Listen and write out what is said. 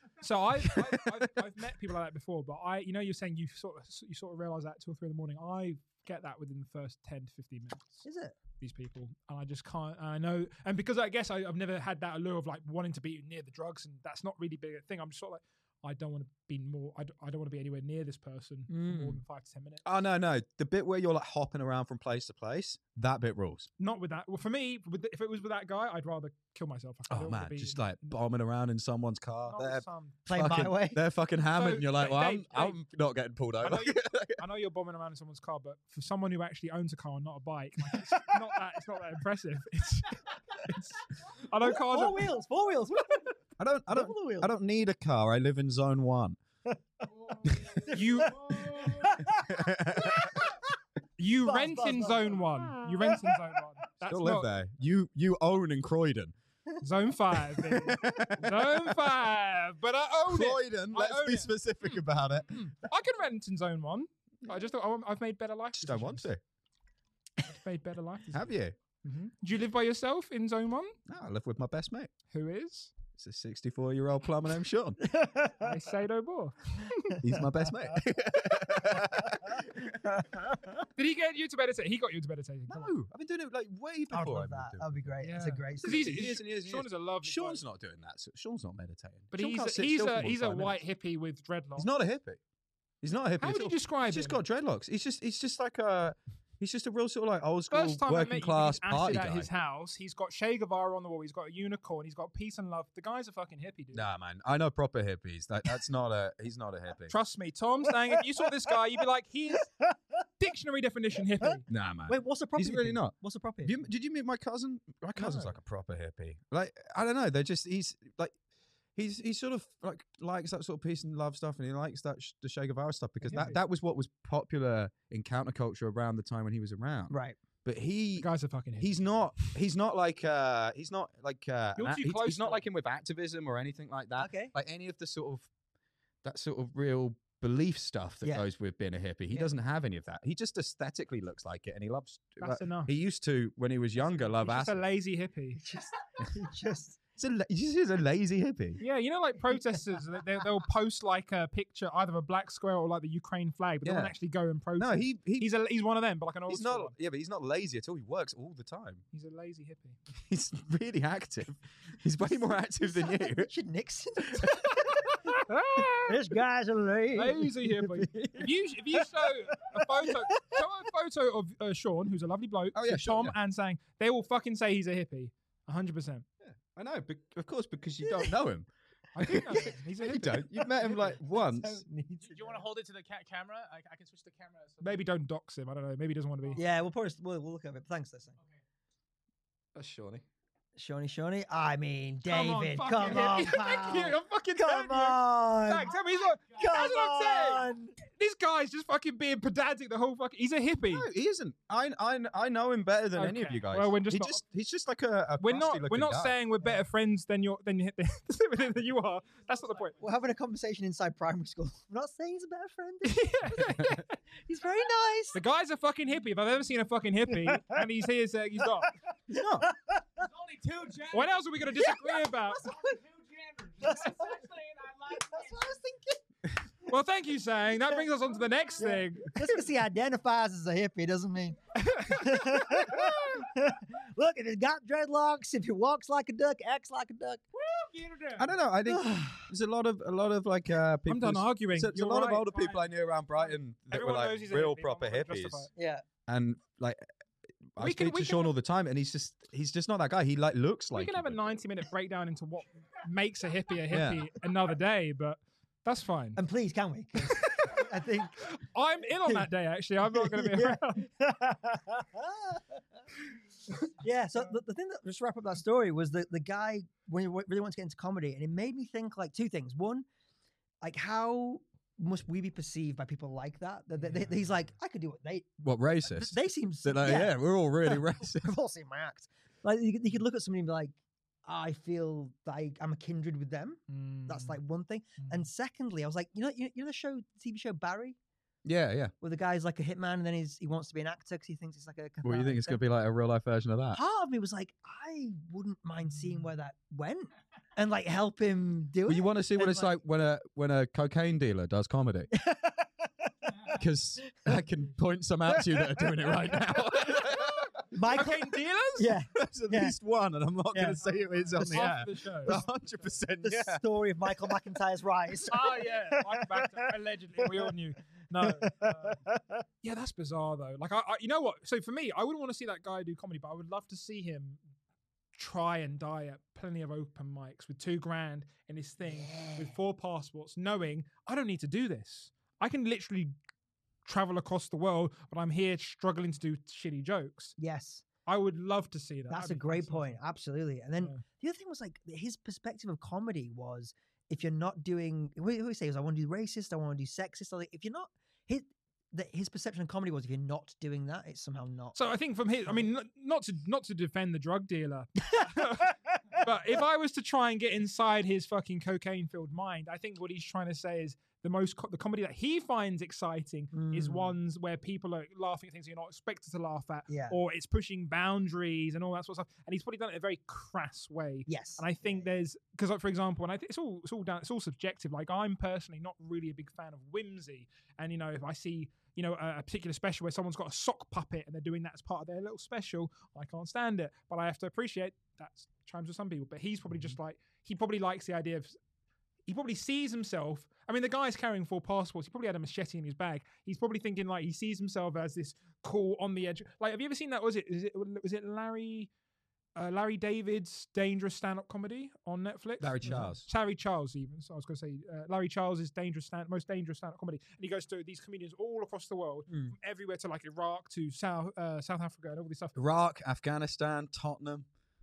So I've, I've, I've, I've met people like that before, but I, you know, you're saying you sort of you sort of realize that two or three in the morning. I get that within the first ten to fifteen minutes. Is it? These people, and I just can't. And I know, and because I guess I, I've never had that allure of like wanting to be near the drugs, and that's not really big a thing. I'm just sort of like, I don't want to be more. I don't, want to be anywhere near this person for more Mm. than five to ten minutes. Oh no, no, the bit where you're like hopping around from place to place, that bit rules. Not with that. Well, for me, with the, if it was with that guy, I'd rather kill myself. Like, I Oh don't wanna man, be just in- like in- bombing around in someone's car. not with They're some- Play my fucking- way. they're fucking hammered, So, and you're like, Dave- well, Dave- I'm, I'm not getting pulled I over. know, you, I know you're bombing around in someone's car, but for someone who actually owns a car and not a bike, like, it's not that it's not that impressive. It's, it's I know cars. Four Are, wheels. Four wheels. woo, I don't, I don't, double the wheels. I don't need a car. I live in zone one. you you Buzz, rent buzz, in buzz, zone buzz. one. You rent in zone one. That's Still live not there. You, you own in Croydon. zone five. baby. zone five. But I own it. Croydon. I Let's own be it. Hmm. specific about it. I can rent in zone one. I just thought oh, I've made better life. Just don't want decisions. to. I've made better life. Have you? hmm Do you live by yourself in zone one? No, I live with my best mate. Who is? It's a 64 year old plumber named Sean. I say no more. He's my best mate. Did he get you to meditate? He got you to meditating. no, I've been doing it like way I would before. love that. That would be great. That's a Yeah. great. Because he's, story. Years he's- and years and Sean years. is a lovely. Sean's bloke. not doing that. so Sean's not meditating. But Sean he's can't a, sit he's still for a more than he's a five minutes. white hippie with dreadlocks. He's not a hippie. He's not a hippie. How at would you all. describe He's just him? got dreadlocks. He's just he's just like a He's just a real sort of like old school First time I met working you, class he's acid party at guy. his house. He's got Che Guevara on the wall. He's got a unicorn. He's got peace and love. The guy's a fucking hippie, dude. Nah, man, I know proper hippies. That, that's not a. He's not a hippie. Trust me, Tom Stang. If you saw this guy, you'd be like, he's dictionary definition hippie. nah, man. Wait, what's the proper? He's really hippie? not. What's the proper? Have you- did you meet my cousin? My cousin's No. like a proper hippie. Like I don't know. They're just he's like. He's, he sort of like likes that sort of peace and love stuff, and he likes that sh- the Che Guevara stuff because that, hippie. that was what was popular in counterculture around the time when he was around. Right. But The he guy's a fucking hippie. he's not he's not like uh he's not like uh You're an- too he's- close he's not to like him with activism or anything like that Okay. like any of the sort of that sort of real belief stuff that Yeah. goes with being a hippie he Yeah. doesn't have any of that he just aesthetically looks like it and he loves That's like, enough. he used to when he was younger love he's just a acid lazy hippie. Just, just. he's a, la- he's just a lazy hippie Yeah, you know, like protesters, they- they, they'll post like a picture, either a black square or like the Ukraine flag, but they Yeah. won't actually go and protest. no he, he he's, he's a, he's one of them, but like an old. school not one. yeah but he's not lazy at all he works all the time He's a lazy hippie. he's really active he's way more active than Sounds like you Richard Nixon. Ah, this guy's a lame. lazy hippie. If you if you show a photo, show a photo of uh, Sean, who's a lovely bloke, Oh, yeah, to sure, Tom yeah. and saying they will fucking say he's a hippie. hundred percent. i know but of course because you don't know him I think that's him. he's a hippie. you don't you've met him like once Do you want to hold it to the cat camera? I, I can switch the camera. So Maybe don't dox him. I don't know. Maybe he doesn't want to be. Yeah, we'll probably we'll, we'll look at it. Thanks, listen. Oh, that's shawnee Shawnee, Shawnee. I mean, Come David. on, Come on, Thank you. pal. I'm fucking Come telling you. on. Zach, tell me he's not. Come That's what I'm saying. on. This guy's just fucking being pedantic the whole fucking. He's a hippie. No, he isn't. I, I, I know him better than any of Okay. you guys. Well, we're just he not- just he's just like a, a we're not. We're crusty-looking not guy. saying we're better friends than your than you than you are. That's not the point. We're having a conversation inside primary school. I'm not saying he's a better friend. Yeah. He's very nice. the guy's a fucking hippie. If I've ever seen a fucking hippie, and he's here saying he's not. he's not. There's only two genders. What else are we gonna disagree about? There's only two genders. That's actually an I like That's it. what I was thinking. Well, thank you, saying that brings us on to the next Yeah. thing. Just because he identifies as a hippie doesn't mean. Look, if he's got dreadlocks, if he walks like a duck, acts like a duck. I don't know. I think there's a lot of a lot of like uh, people. I'm done arguing. So, there's a You're lot of right. older people I knew around Brighton that Everyone were like knows he's a real hippie, but proper I'm not gonna hippies, justify it. yeah. and like I We speak can- we to can Sean have- all the time, and he's just he's just not that guy. He like looks we like can he have a would. 90 minute breakdown into what makes a hippie a Yeah. hippie another day, but that's fine. And please, can we? 'Cause I think. I'm in on that day, actually. I'm not going to be Yeah. around. yeah. So the, the thing that just wrap up that story was that the guy when he wa- really wanted to get into comedy, and it made me think like two things. One, like how must we be perceived by people like that? That that- that he's like, I could do what they what th- racist. they seem. s- They're like, yeah. yeah, we're all really racist. they've all seen my act. Like you, could- you could look at somebody and be like, I feel like I'm a kindred with them. Mm. That's like one thing. And secondly, I was like, you know, you, you know the show, TV show Barry, Yeah, yeah. where the guy's like a hitman and then he's he wants to be an actor because he thinks it's like a. Well, you think it's gonna be like a real life version of that? part of me was like, I wouldn't mind seeing where that went and like help him do Well, it. you want to see what And, it's like- like when a when a cocaine dealer does comedy. Because I can point some out to you that are doing it right now. Michael, Cocaine dealers? yeah, There's at Yeah. least one, and I'm not Yeah. going to say who it is on Off the air. the show. But 100%. the Yeah. story of Michael McIntyre's rise. oh, yeah. Michael Baxter, allegedly. We all knew. No. um, yeah, that's bizarre, though. Like, I, I, you know what? So for me, I wouldn't want to see that guy do comedy, but I would love to see him try and die at plenty of open mics with two grand in his thing with four passports, knowing I don't need to do this. I can literally travel across the world, but I'm here struggling to do shitty jokes. Yes, I would love to see that. that's a That'd be great fascinating. point. Absolutely. And then Yeah. the other thing was like his perspective of comedy was if you're not doing, what what he says, I want to do racist, I want to do sexist. Or like, if you're not, his, the, his perception of comedy was if you're not doing that, it's somehow not. So I think from his, I mean, n- not to not to defend the drug dealer, but if I was to try and get inside his fucking cocaine-filled mind, I think what he's trying to say is the most co- the comedy that he finds exciting is Mm. ones where people are laughing at things you're not expected to laugh at, Yeah. or it's pushing boundaries and all that sort of stuff. And he's probably done it in a very crass way. Yes. And I think there's because, like, for example, and I think it's all it's all down it's all subjective. Like I'm personally not really a big fan of whimsy, and you know if I see you know a, a particular special where someone's got a sock puppet and they're doing that as part of their little special, I can't stand it. But I have to appreciate that's chimes with some people. But he's probably just like he probably likes the idea of he probably sees himself. I mean, the guy's carrying four passports. He probably had a machete in his bag. He's probably thinking like he sees himself as this cool on the edge. Like, have you ever seen that? Was it is it was it Larry? Uh, Larry David's dangerous stand-up comedy on Netflix. Larry Charles. Larry Charles, even. So I was going to say uh, Larry Charles is dangerous stand, most dangerous stand-up comedy, and he goes to these comedians all across the world, Mm. from everywhere to like Iraq to South uh, South Africa and all this stuff. Iraq, Afghanistan, Tottenham,